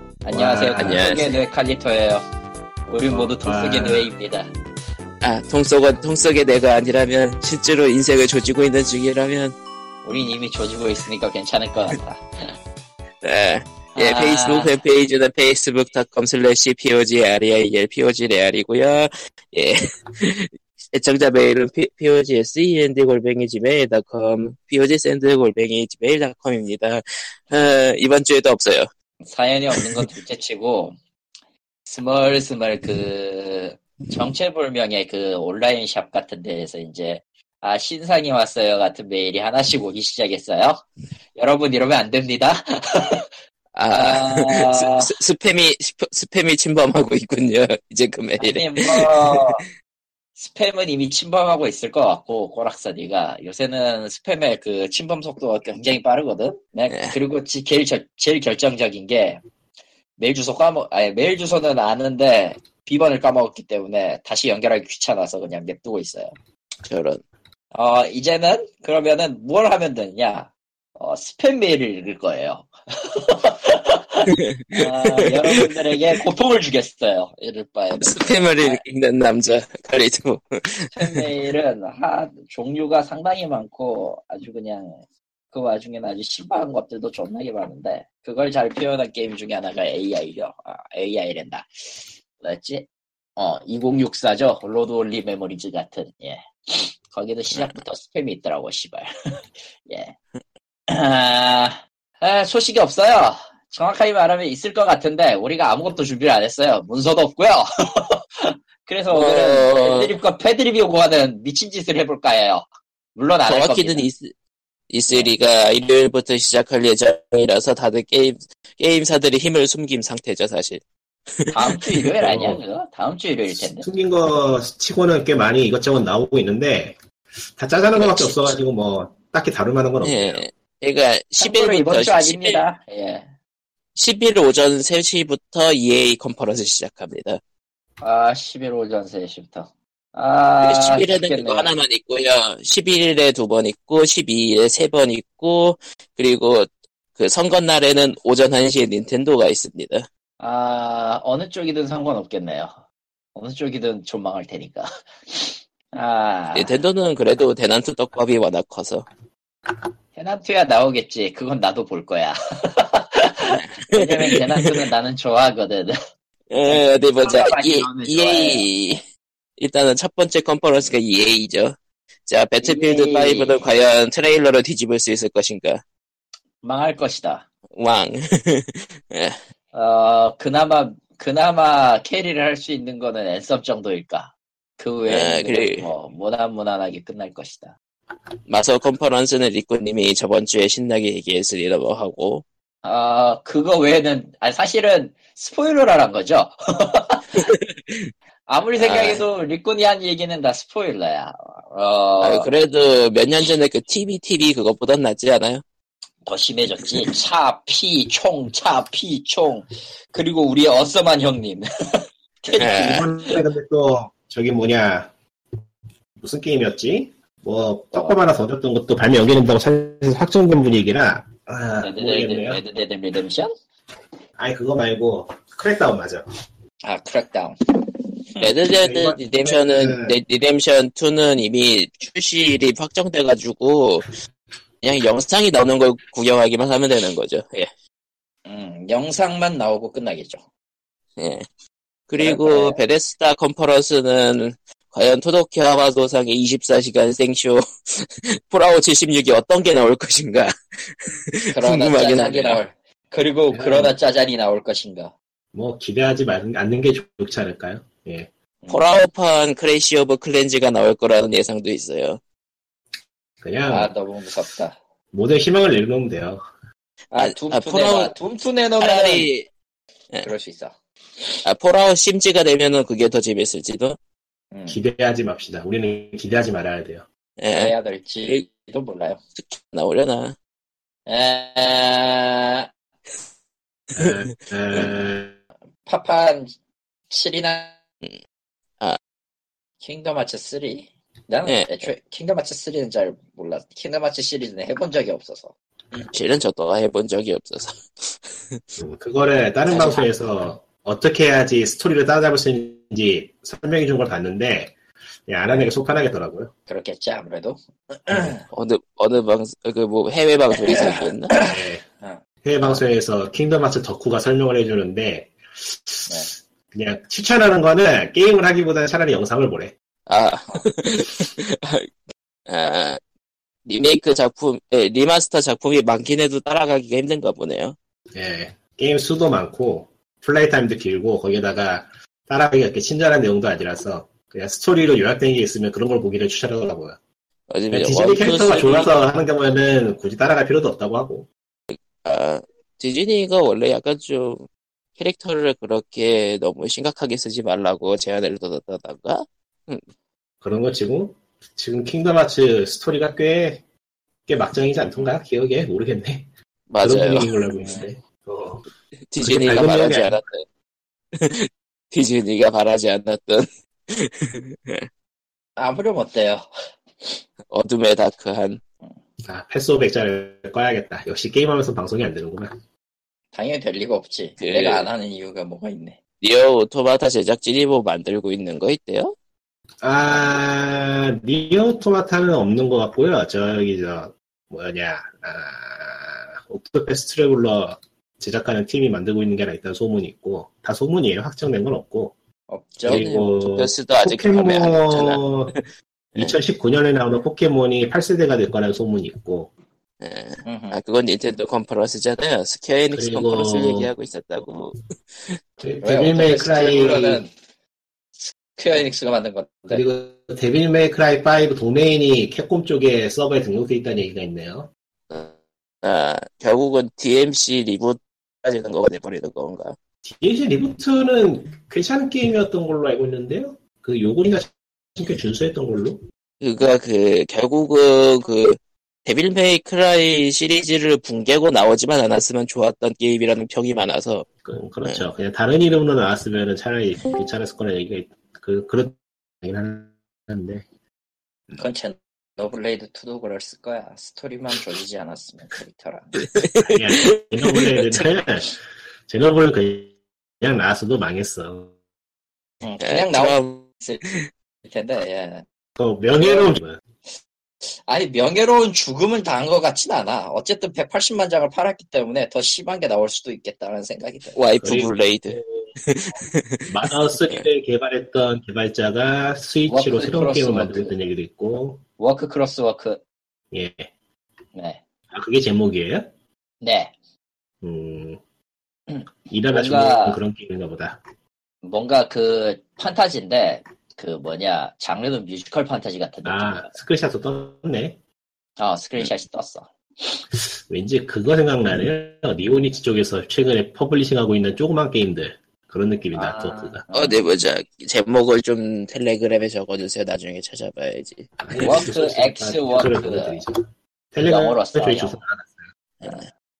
안녕하세요. 와, 통속의 아, 안녕하세요. 뇌 칼리토예요. 우리 모두 통속의 와. 뇌입니다. 아, 통속은 통속의 내가 아니라면, 실제로 인생을 조지고 있는 중이라면, 우린 이미 조지고 있으니까 괜찮을 것 같다. 예, 예, 아. 페이스북 팬페이지는 facebook.com slash POG REAL, POG 레알이고요 예. 애청자 메일은 POG SEND 골뱅이 gmail.com, POG 샌드 골뱅이 gmail.com입니다. 어, 이번 주에도 없어요. 사연이 없는 건 둘째치고 스멀스멀 그 정체불명의 그 온라인 샵 같은 데에서 이제 아 신상이 왔어요 같은 메일이 하나씩 오기 시작했어요. 여러분 이러면 안 됩니다. 아, 아, 스, 스- 스팸이, 스팸이 침범하고 있군요. 이제 그 메일에. 아니 뭐 스팸은 이미 침범하고 있을 것 같고 꼬락서니가 요새는 스팸의 그 침범 속도가 굉장히 빠르거든. 네, 예. 그리고 지- 제일 결, 제일 결정적인 게 메일 주소 까먹 아니 메일 주소는 아는데 비번을 까먹었기 때문에 다시 연결하기 귀찮아서 그냥 냅두고 있어요. 저런. 어 이제는 그러면은 뭘 하면 되냐? 어 스팸 메일을 읽을 거예요. 아, 여러분들에게 고통을 주겠어요. 이럴 바에는. 스팸을 읽는 남자, 뭐, 가리토. 스팸메일은 네, 하, 종류가 상당히 많고 아주 그냥 그 와중에는 아주 신박한 것들도 존나게 많은데 그걸 잘 표현한 게임 중에 하나가 AI죠. 아, AI랜다. 뭐였지? 어, 2064죠. 로드 올리 메모리즈 같은. 예. 거기도 네. 시작부터 스팸이 있더라고, 씨발. 예. 아, 아, 소식이 없어요. 정확하게 말하면 있을 것 같은데 우리가 아무것도 준비를 안 했어요. 문서도 없고요. 그래서 어. 오늘은 애드립과 패드립이 오고 하는 미친 짓을 해볼까 해요. 물론 안할 겁니다. 정확히는 이스, 이스리가 일요일부터 시작할 예정이라서 다들 게임, 게임사들이 힘을 숨긴 상태죠, 사실. 다음 주 일요일 아니야 어. 그거? 다음 주 일요일 텐데. 숨긴 거 치고는 꽤 많이 이것저것 나오고 있는데 다 짜자는 것밖에 없어가지고 뭐 딱히 다룰 만한 건 없네요. 예. 그러니까 참고로 10일부터 이번 주 아닙니다. 예. 10일 오전 3시부터 EA 컨퍼런스 시작합니다. 아, 11월 오전 3시부터. 아, 10일에는 죽겠네요. 그거 하나만 있고요. 11일에 두 번 있고, 12일에 세 번 있고, 그리고 그 선거 날에는 오전 1시에 닌텐도가 있습니다. 아, 어느 쪽이든 상관없겠네요. 어느 쪽이든 존망할 테니까. 아, 네, 닌텐도는 그래도 대난투 떡밥이 워낙 커서. 테난트야 나오겠지. 그건 나도 볼 거야. 왜냐면 테난트는 나는 좋아하거든. 에, 어디 보자. 상당히 네. 많이 예, 나오네, EA. 일단은 첫 번째 컨퍼런스가 EA죠. 자, 배틀필드 EA. 5는 과연 트레일러로 뒤집을 수 있을 것인가? 망할 것이다. 왕. 어, 그나마, 그나마 캐리를 할 수 있는 거는 앤썸 정도일까. 그 아, 외에 그래. 뭐, 무난무난하게 끝날 것이다. 마소 컨퍼런스는 리코님이 저번 주에 신나게 얘기했으리라고 하고. 아, 그거 외에는, 아, 사실은 스포일러라란 거죠. 아무리 생각해도 리콘이 한 얘기는 다 스포일러야. 어, 아, 그래도 몇 년 전에 그 TV, TV 그것보단 낫지 않아요? 더 심해졌지. 차, 피, 총, 차, 피, 총. 그리고 우리의 어썸한 형님. 예. 이번에 근데 또 저기 뭐냐 무슨 게임이었지? 뭐 떡밥 하나 던졌던 것도 발매 연기된다고 사실 확정된 분위기라 아, 모르겠네요. 레드데드 리뎀션? 아니 그거 말고 크랙다운 맞아. 아, 크랙다운. 네. 레드데드 네. 이번- 리뎀션은, 네. 리뎀션 2는 이미 출시일이 확정돼가지고, 그냥 영상이 나오는 걸 구경하기만 하면 되는 거죠. 예. 음, 영상만 나오고 끝나겠죠. 예. 그럴까요? 그리고 베데스다 컨퍼런스는 과연 토도키아와 도상의 24시간 생쇼 폴아웃 76이 어떤 게 나올 것인가? 그러나 궁금하긴 음. 짜잔이 하네요. 나올. 그리고 그러나 짜잔이 나올 것인가. 뭐 기대하지 말- 않는 게 좋지 않을까요? 예. 폴아웃판 크래시 오브 클렌즈가 나올 거라는 예상도 있어요. 그냥 음. 아, 너무 무섭다. 모두의 희망을 내놓으면 돼요. 아, 아, 둠 아, 투 폴아웃- 내놔. 둠투 내놓으면 차라리 그럴 수 있어. 아, 폴아웃 심지가 되면은 그게 더 재밌을지도. 음. 기대하지 맙시다. 우리는 기대하지 말아야 돼요. 예. 해야 될지도 몰라요. 나오려나. 에... 에, 에, 파판 7이나 음. 아. 킹덤 하츠 3? 나는 예. 네. 애초에 킹덤 하츠 3는 잘 몰라. 킹덤 하츠 시리즈는 해본 적이 없어서. 실은 저도 해본 적이 없어서. 음, 그거를 다른 방송에서 어떻게 해야지 스토리를 따라잡을 수 있는지 설명해 준 걸 봤는데 그냥 안 하는 게 속편하겠더라고요. 그렇겠지 아무래도 어느, 어느 방송, 그 뭐 해외 방송에서 얘기했나? 네. 해외 방송에서 킹덤 하츠 덕후가 설명을 해주는데 그냥 추천하는 거는 게임을 하기보다 는 차라리 영상을 보래. 아, 아, 리메이크 작품, 예, 리마스터 작품이 많긴 해도 따라가기가 힘든가 보네요. 예, 게임 수도 많고 플레이 타임도 길고 거기에다가 따라하기가 그렇게 친절한 내용도 아니라서 그냥 스토리로 요약된 게 있으면 그런 걸 보기를 추천하더라고요. 요즘에 네, 디즈니 원, 투, 캐릭터가 쓰리- 좋아서 하는 경우에는 굳이 따라갈 필요도 없다고 하고 아, 디즈니가 원래 약간 좀 캐릭터를 그렇게 너무 심각하게 쓰지 말라고 제안을 뒀다던가? 그런 거 치고 지금 킹덤 하츠 스토리가 꽤, 꽤 막장이지 않던가 기억에 모르겠네 그런 맞아요. 분위기인 걸로 알고 있는데 어, 디즈니가 밝은 바라지 면이 아니야. 않았던. 디즈니가 바라지 않았던 아무렴 어때요? 어둠의 다크한. 아, 패스 500자를 꺼야겠다 역시 게임하면서 방송이 안 되는구만 당연히 될 리가 없지. 그- 내가 안 하는 이유가 뭐가 있네. 니어 오토마타 제작진이 뭐 만들고 있는 거 있대요? 아 니오 토마타는 없는 것 같고요 저기 저 뭐냐 아, 옥토패스 트래블러 제작하는 팀이 만들고 있는 게 하나 있다는 소문이 있고 다 소문이에요 확정된 건 없고 없죠. 네. 그리고 토패스도 아직 포켓몬 발매 안 했잖아. 2019년에 나오는 포켓몬이 8세대가 될 거라는 소문이 있고 예. 음흠. 아 그건 닌텐도 컨퍼런스잖아요. 스퀘어 에닉스 그리고- 컨퍼런스 얘기하고 있었다고. 네, 어, 데빌메이 크라이 스크라이는 네. 스퀘어닉스가 만든 건데. 그리고 데빌메이 크라이 5 도메인이 캡콤 쪽에 서버에 등록돼 있다는 얘기가 있네요. 아 결국은 DMC 리부까지 된 거가 돼버리는 건가? DLC 리부트는 괜찮은 게임이었던 걸로 알고 있는데요. 그 요구리가 꽤 준수했던 걸로. 그가 그 결국은 그 데빌 메이 크라이 시리즈를 붕괴고 나오지만 않았으면 좋았던 게임이라는 평이 많아서 그, 그렇죠. 그냥 다른 이름으로 나왔으면 차라리 괜찮았을 거라는 얘기가 있, 그 그렇긴 한데. 그건 제노블레이드 2도 그랬을 거야. 스토리만 조지지 않았으면 캐릭터랑. 아니야. 제노블레이드는 제노블 그냥 나왔어도 망했어. 응, 예, 네, 그냥 나올 처음- 텐데. 예. 그 명예로운 거야. 아니 명예로운 죽음을 당한 것 같진 않아. 어쨌든 180만 장을 팔았기 때문에 더 심한 게 나올 수도 있겠다는 생각이 들어. 와이프 그리고- 블레이드 마더스를 개발했던 개발자가 스위치로 워크 새로운 크로스 게임을 워크. 만들었던 얘기도 있고 워크 크로스 워크. 예. 네. 아 그게 제목이에요? 네. 음 일하다 죽는 뭔가- 그런 게임인가 보다 뭔가 그 판타지인데 그 뭐냐 장르는 뮤지컬 판타지 같은 아 느낌이야. 스크린샷도 떴네 어 스크린샷이 떴어. 왠지 그거 생각나네요 니오니치 쪽에서 최근에 퍼블리싱하고 있는 조그만 게임들 그런 느낌이다 아, 아트워크가 어, 네, 보자. 제목을 좀 텔레그램에 적어주세요. 나중에 찾아봐야지. 워크 엑스 워크. 영어로 텔레그램에 써요. 주소가